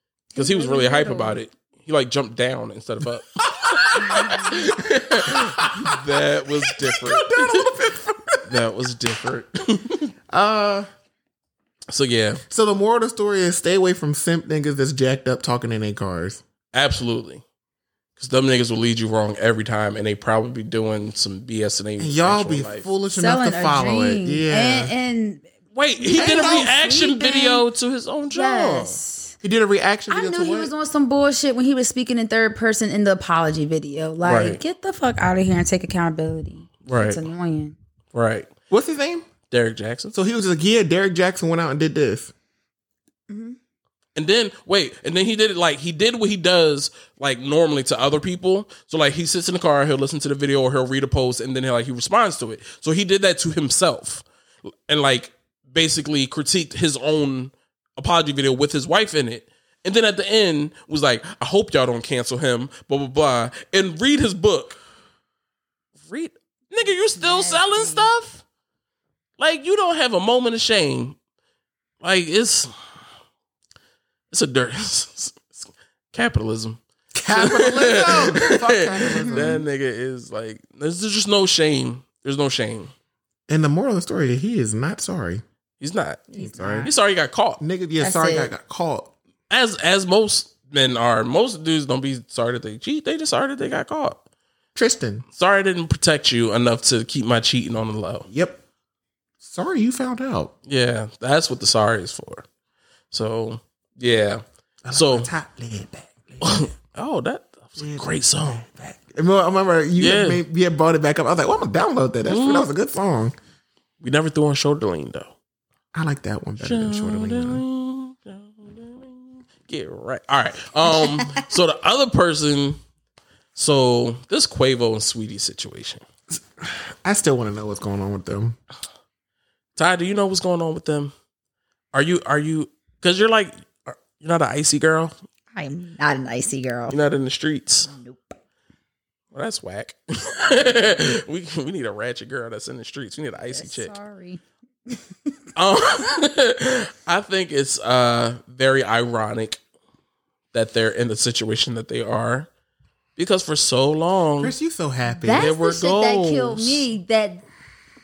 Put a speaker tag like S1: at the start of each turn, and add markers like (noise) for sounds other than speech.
S1: Because he was really hype about it. He like jumped down instead (laughs) of up. that was different. (laughs) that was different.
S2: Uh,
S1: So yeah,
S2: so the moral of the story is stay away from simp niggas that's jacked up talking in their cars.
S1: absolutely. Because them niggas will lead you wrong every time, and they probably be doing some BS in their
S2: And y'all
S1: actual
S2: be
S1: life.
S2: foolish enough
S3: Selling
S2: to
S3: a
S2: follow it.
S3: dream.
S2: Yeah.
S3: And, and
S1: Wait, he did a
S2: no
S1: reaction
S3: sleeping.
S1: video to his own job.
S3: yes.
S2: he did a reaction
S3: I
S2: video
S3: knew
S2: to
S3: he
S2: what?
S3: was on some bullshit when he was speaking in third person in the apology video. Like,
S1: Right.
S3: get the fuck out of here and take accountability.
S1: Right.
S3: It's annoying.
S1: Right,
S2: What's his name?
S1: Derek Jackson.
S2: So he was just like, yeah, Derek Jackson went out and did this.
S1: And then wait, and then he did it like he did what he does like normally to other people. So like he sits in the car, he'll listen to the video or he'll read a post, and then he like he responds to it. So he did that to himself, and like basically critiqued his own apology video with his wife in it. And then at the end was like, I hope y'all don't cancel him, blah blah blah, and read his book. Read, nigga, you still selling stuff? Like you don't have a moment of shame. Like it's it's a dirt (laughs) it's- it's capitalism.
S2: (laughs) Capitalism. Fuck
S1: (laughs)
S2: capitalism.
S1: That nigga is like there's there's just no shame. There's no shame.
S2: And the moral of the story is he is not sorry.
S1: He's not.
S2: He's sorry.
S1: He's sorry he got caught.
S2: Nigga, yeah,
S3: That's
S2: sorry
S3: it.
S2: I got caught.
S1: As as most men are. Most dudes don't be sorry that they cheat. They just sorry that they got caught.
S2: Tristan.
S1: Sorry I didn't protect you enough to keep my cheating on the low.
S2: Yep. Sorry you found out.
S1: Yeah, that's what the sorry is for. So yeah. (laughs) (coughs) So
S2: Top lid back.
S1: oh that, that was a great song.
S2: I remember- I remember you
S1: Yeah.
S2: had, made, you had brought it back up. I was like, well, I'm going to download that. That's, That was a good song.
S1: We never threw on shoulder lean though.
S2: I like that one better than Shorter Lean.
S1: Get right. All right. Um. so the other person. So this Quavo and Sweetie situation.
S2: I still want to know what's going on with them.
S1: Ty, do you know what's going on with them? Are you? Are you? Because you're like, are- you're not an icy girl.
S3: I am not an icy girl.
S1: You're not in the streets.
S3: Nope.
S1: Well, that's whack. (laughs) we we need a ratchet girl that's in the streets. We need an icy chick.
S3: Sorry.
S1: Um, (laughs) I think it's uh, very ironic that they're in the situation that they are because for so long,
S2: Chris, you so happy.
S3: That's
S1: There
S3: the (laughs)
S1: were
S3: shit that killed
S1: goals.
S3: me. That